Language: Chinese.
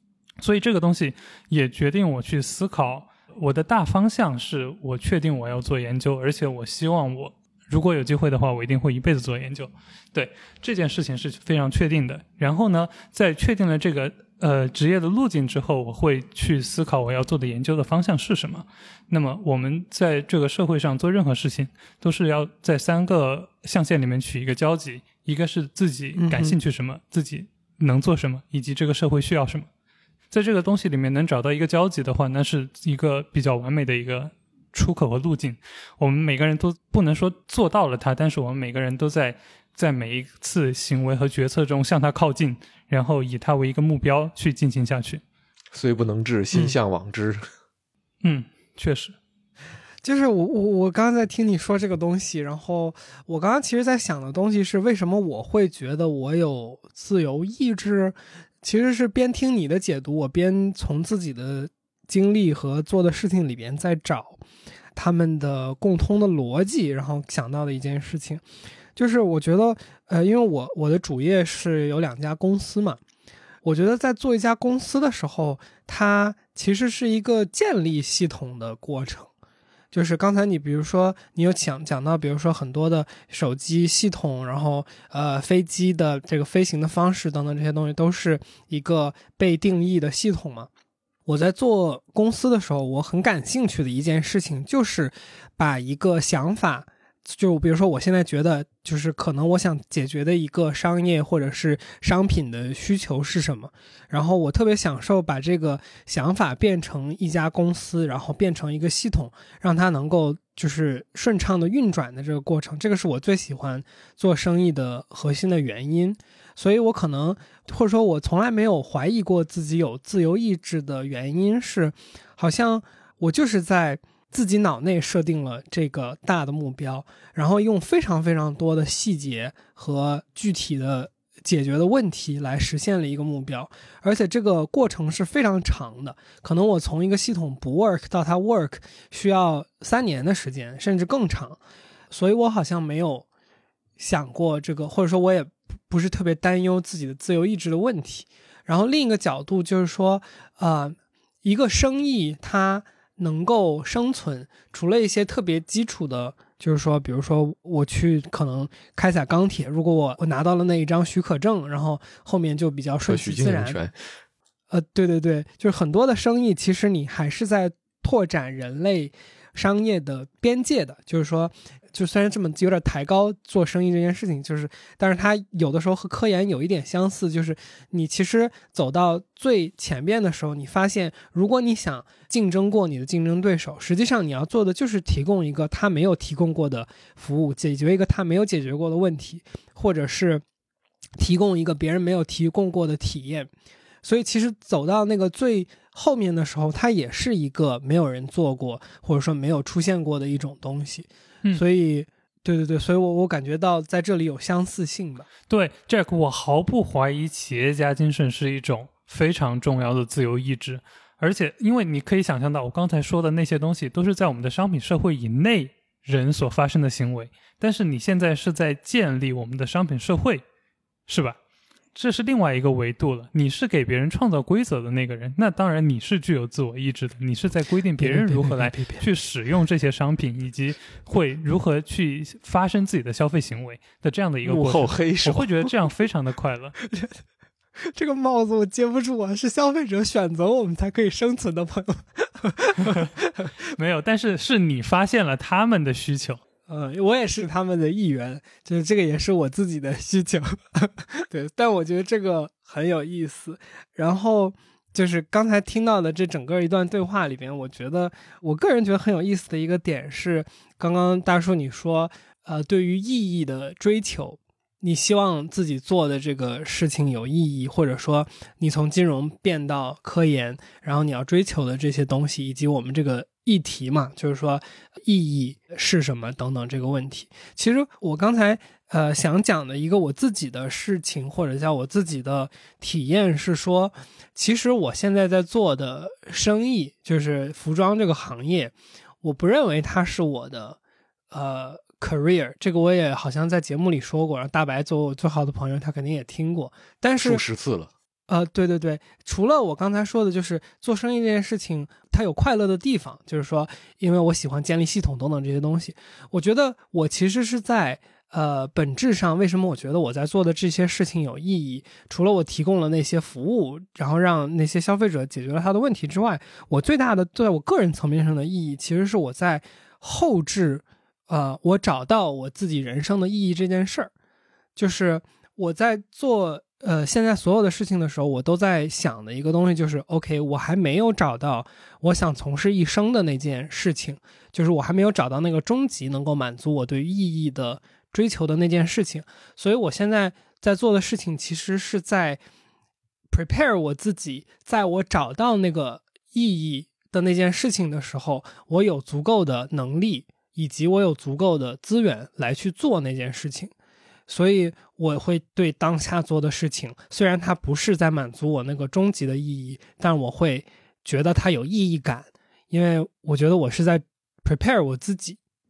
所以这个东西也决定我去思考，我的大方向是我确定我要做研究，而且我希望我如果有机会的话，我一定会一辈子做研究。对这件事情是非常确定的。然后呢，在确定了这个呃职业的路径之后，我会去思考我要做的研究的方向是什么。那么我们在这个社会上做任何事情，都是要在三个象限里面取一个交集，一个是自己感兴趣什么，自己能做什么，以及这个社会需要什么。在这个东西里面能找到一个交集的话，那是一个比较完美的一个出口和路径。我们每个人都不能说做到了它，但是我们每个人都在在每一次行为和决策中向它靠近，然后以它为一个目标去进行下去。虽不能至，心向往之。嗯，确实，就是我我我刚刚在听你说这个东西，然后我刚刚其实在想的东西是为什么我会觉得我有自由意志，其实是边听你的解读，我边从自己的经历和做的事情里边在找他们的共通的逻辑，然后想到的一件事情，就是我觉得呃，因为我我的主业是有两家公司嘛，我觉得在做一家公司的时候，它其实是一个建立系统的过程。就是刚才你比如说，你有讲讲到，比如说很多的手机系统，然后呃飞机的这个飞行的方式等等这些东西，都是一个被定义的系统嘛。我在做公司的时候，我很感兴趣的一件事情就是把一个想法就比如说，我现在觉得，就是可能我想解决的一个商业或者是商品的需求是什么，然后我特别享受把这个想法变成一家公司，然后变成一个系统，让它能够就是顺畅的运转的这个过程，这个是我最喜欢做生意的核心的原因。所以我可能或者说我从来没有怀疑过自己有自由意志的原因是，好像我就是在。自己脑内设定了这个大的目标，然后用非常非常多的细节和具体的解决的问题来实现了一个目标，而且这个过程是非常长的。可能我从一个系统不 work 到它 work 需要三年的时间，甚至更长。所以我好像没有想过这个，或者说我也不是特别担忧自己的自由意志的问题。然后另一个角度就是说，呃，一个生意它。能够生存，除了一些特别基础的，就是说，比如说我去可能开采钢铁，如果我我拿到了那一张许可证，然后后面就比较顺其自然。呃，对对对，就是很多的生意，其实你还是在拓展人类商业的边界的，就是说。就虽然这么有点抬高做生意这件事情，就是，但是它有的时候和科研有一点相似，就是你其实走到最前边的时候，你发现，如果你想竞争过你的竞争对手，实际上你要做的就是提供一个他没有提供过的服务，解决一个他没有解决过的问题，或者是提供一个别人没有提供过的体验。所以，其实走到那个最后面的时候，它也是一个没有人做过，或者说没有出现过的一种东西。所以，对对对，所以我我感觉到在这里有相似性吧。对，Jack，我毫不怀疑企业家精神是一种非常重要的自由意志，而且因为你可以想象到，我刚才说的那些东西都是在我们的商品社会以内人所发生的行为，但是你现在是在建立我们的商品社会，是吧？这是另外一个维度了。你是给别人创造规则的那个人，那当然你是具有自我意志的。你是在规定别人如何来去使用这些商品，以及会如何去发生自己的消费行为的这样的一个过程。我会觉得这样非常的快乐。这个帽子我接不住啊！是消费者选择我们才可以生存的朋友。没有，但是是你发现了他们的需求。嗯，我也是他们的一员，就是这个也是我自己的需求，对。但我觉得这个很有意思。然后就是刚才听到的这整个一段对话里边，我觉得我个人觉得很有意思的一个点是，刚刚大叔你说，呃，对于意义的追求，你希望自己做的这个事情有意义，或者说你从金融变到科研，然后你要追求的这些东西，以及我们这个。议题嘛，就是说意义是什么等等这个问题。其实我刚才呃想讲的一个我自己的事情，或者叫我自己的体验是说，其实我现在在做的生意就是服装这个行业，我不认为它是我的呃 career。这个我也好像在节目里说过，然后大白作为我最好的朋友，他肯定也听过。但是数十次了。呃，对对对，除了我刚才说的，就是做生意这件事情，它有快乐的地方，就是说，因为我喜欢建立系统等等这些东西。我觉得我其实是在呃本质上，为什么我觉得我在做的这些事情有意义？除了我提供了那些服务，然后让那些消费者解决了他的问题之外，我最大的在我个人层面上的意义，其实是我在后置，呃，我找到我自己人生的意义这件事儿，就是我在做。呃，现在所有的事情的时候，我都在想的一个东西就是 OK，我还没有找到我想从事一生的那件事情，就是我还没有找到那个终极能够满足我对意义的追求的那件事情，所以我现在在做的事情其实是在 prepare 我自己，在我找到那个意义的那件事情的时候，我有足够的能力以及我有足够的资源来去做那件事情。所以我会对当下做的事情，虽然它不是在满足我那个终极的意义，但我会觉得它有意义感，因为我觉得我是在 prepare 我自己。